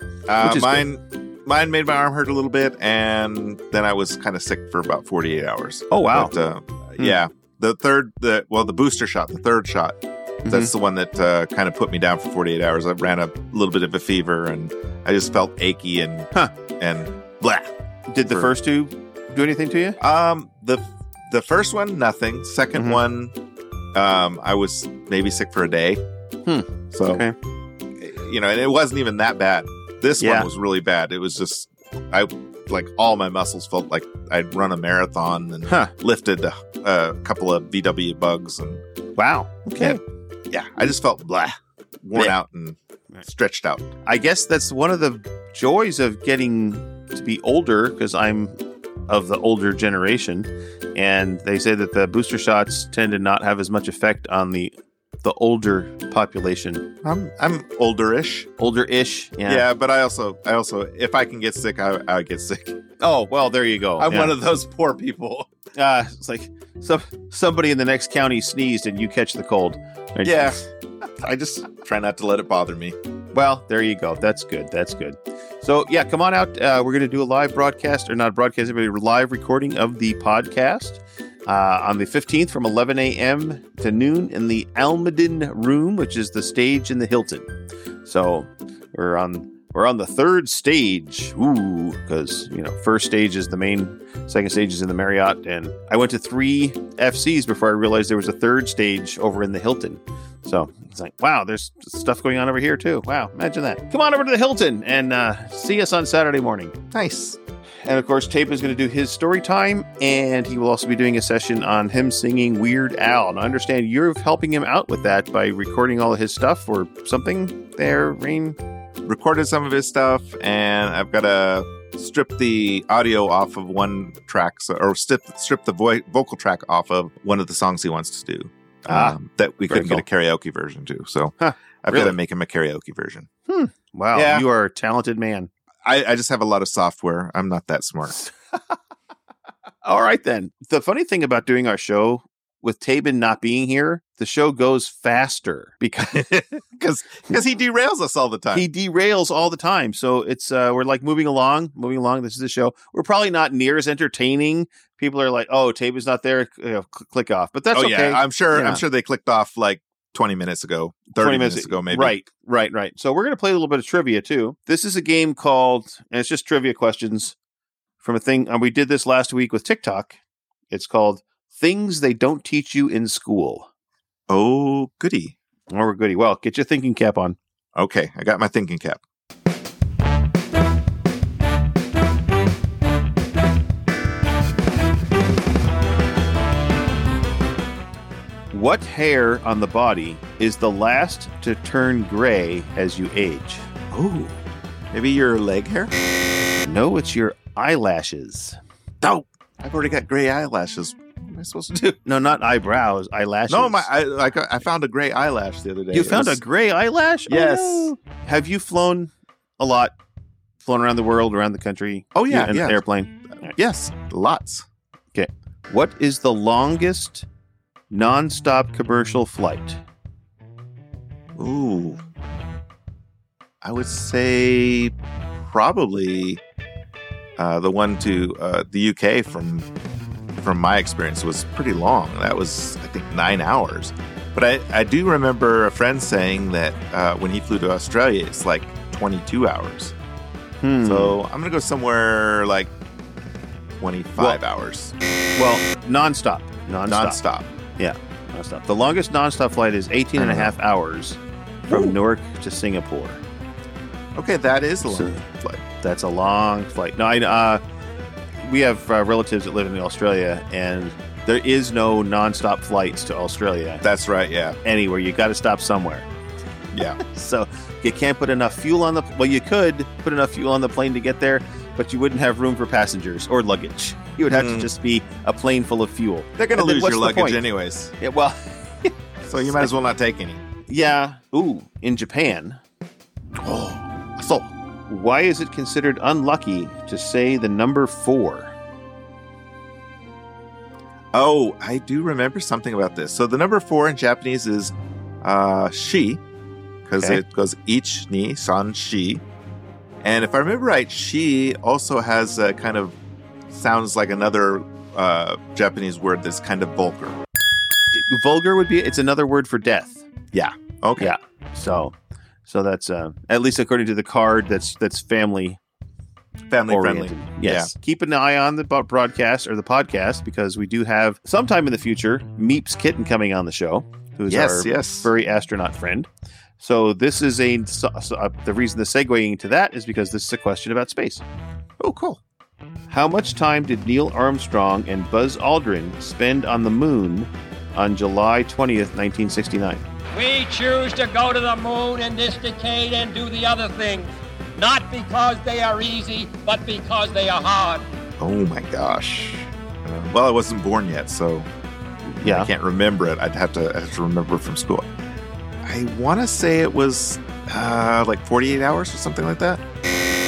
Uh, Which is mine mine made my arm hurt a little bit, and then I was kind of sick for about forty eight hours. Oh, wow. But, uh, Yeah, the third, the well, the booster shot, the third shot. Mm-hmm. That's the one that uh, kind of put me down for 48 hours. I ran a little bit of a fever and I just felt achy and Huh. and blah. did the For- first two do anything to you? Um, the the first one, nothing. 2nd Mhm. one, um, I was maybe sick for a day. Hmm. So, Okay. you know, and it wasn't even that bad. This Yeah. one was really bad. It was just I like all my muscles felt like I'd run a marathon and Huh. lifted a, a couple of VW bugs and Wow. Okay. yeah, I just felt blah, worn out and Right. stretched out. I guess that's one of the joys of getting to be older because I'm of the older generation, and they say that the booster shots tend to not have as much effect on the the older population, I'm I'm olderish. older ish. Yeah. but I also I also if I can get sick, I I get sick. Oh well, there you go. I'm Yeah. one of those poor people. uh, it's like some somebody in the next county sneezed and you catch the cold. Right? Yeah. I just try not to let it bother me. Well, there you go. That's good. That's good. So yeah, come on out. Uh, we're going to do a live broadcast or not broadcast, but a live recording of the podcast uh, on the 15th from 11 a.m. to noon in the Almaden Room, which is the stage in the Hilton. So we're on we're on the third stage. Ooh, because you know, first stage is the main, second stage is in the Marriott, and I went to three FCs before I realized there was a third stage over in the Hilton. So it's like, wow, there's stuff going on over here too. Wow, imagine that. Come on over to the Hilton and uh, see us on Saturday morning. Nice. And of course, Tape is going to do his story time, and he will also be doing a session on him singing Weird Al. And I understand you're helping him out with that by recording all of his stuff or something there, Rain. Recorded some of his stuff, and I've got to strip the audio off of one track, so, or strip strip the vo- vocal track off of one of the songs he wants to do. Ah, um, that we very couldn't get a karaoke version to. So Huh, I've got really? to make him a karaoke version. Wow, Yeah. you are a talented man. I, I just have a lot of software. I'm not that smart. All right, then. The funny thing about doing our show with Tabin not being here, the show goes faster because. because because he derails us all the time. He derails all the time. So it's uh we're like moving along, moving along. This is the show. We're probably not near as entertaining. People are like, "Oh, tape is not there. You know, cl- click off." But that's oh okay. yeah, I'm sure. Yeah. I'm sure they clicked off like 20 minutes ago, 30 20 minutes, minutes- ago, maybe. Right, right, right. So we're gonna play a little bit of trivia too. This is a game called, and it's just trivia questions from a thing. And we did this last week with TikTok. It's called "Things They Don't Teach You in School." Oh, goody. Or goody. Well, get your thinking cap on. Okay, I got my thinking cap. What hair on the body is the last to turn gray as you age? Oh, maybe your leg hair? No, it's your eyelashes. No, I've already got gray eyelashes. What am I supposed to do? No, not eyebrows, eyelashes. No, my I, I, got- I found a gray eyelash the other day. you It found was- a gray eyelash? Oh, Yes. no. Have you flown a lot? Flown around the world, around the country? Oh, yeah, In an yeah. airplane. yes, lots. What is the longest nonstop commercial flight? Ooh, I would say probably uh, the one to uh, the UK from from my experience was pretty long. That was I think nine hours. But I, I do remember a friend saying that uh, when he flew to Australia, it's like 22 hours. Hmm. So I'm gonna go somewhere like 25 Well- hours well, nonstop, nonstop, nonstop. nonstop. The longest nonstop flight is 18 and a Uh-huh. half hours from Newark to Singapore. Okay, that is a long So- flight. That's a long flight. No, I, uh, we have uh, relatives that live in Australia, and there is no nonstop flights to Australia That's right. Yeah, anywhere. You got to stop somewhere. yeah. So you can't put enough fuel on the well. You could put enough fuel on the plane to get there, but you wouldn't have room for passengers or luggage. You would have to Mm. just be a plane full of fuel. They're gonna And then lose what's your the luggage point? anyways, Yeah, well, so you might as well not take any. yeah. Ooh, in Japan, Oh, so why is it considered unlucky to say the number four? oh, I do remember something about this. So the number four in Japanese is uh, shi, because Okay. it goes ich ni san shi, and if I remember right, shi also has a kind of sounds like another uh, Japanese word that's kind of vulgar. Vulgar would be. It's another word for death. Okay, Yeah. So, so that's uh, at least according to the card. That's that's family family oriented. friendly. Yes. Keep an eye on the bo- broadcast or the podcast because we do have sometime in the future Meeps Kitten coming on the show, who's Yes, our yes. furry astronaut friend. So this is a so, so, uh, the reason the segueing into that is because this is a question about space. oh, cool. How much time did Neil Armstrong and Buzz Aldrin spend on the moon on July 20th, 1969? We choose to go to the moon in this decade and do the other things, not because they are easy, but because they are hard. Oh my gosh. Uh, well, I wasn't born yet, so I Yeah. can't remember it. I'd have to I'd have to remember it from school. I want to say it was uh, like 48 hours or something like that.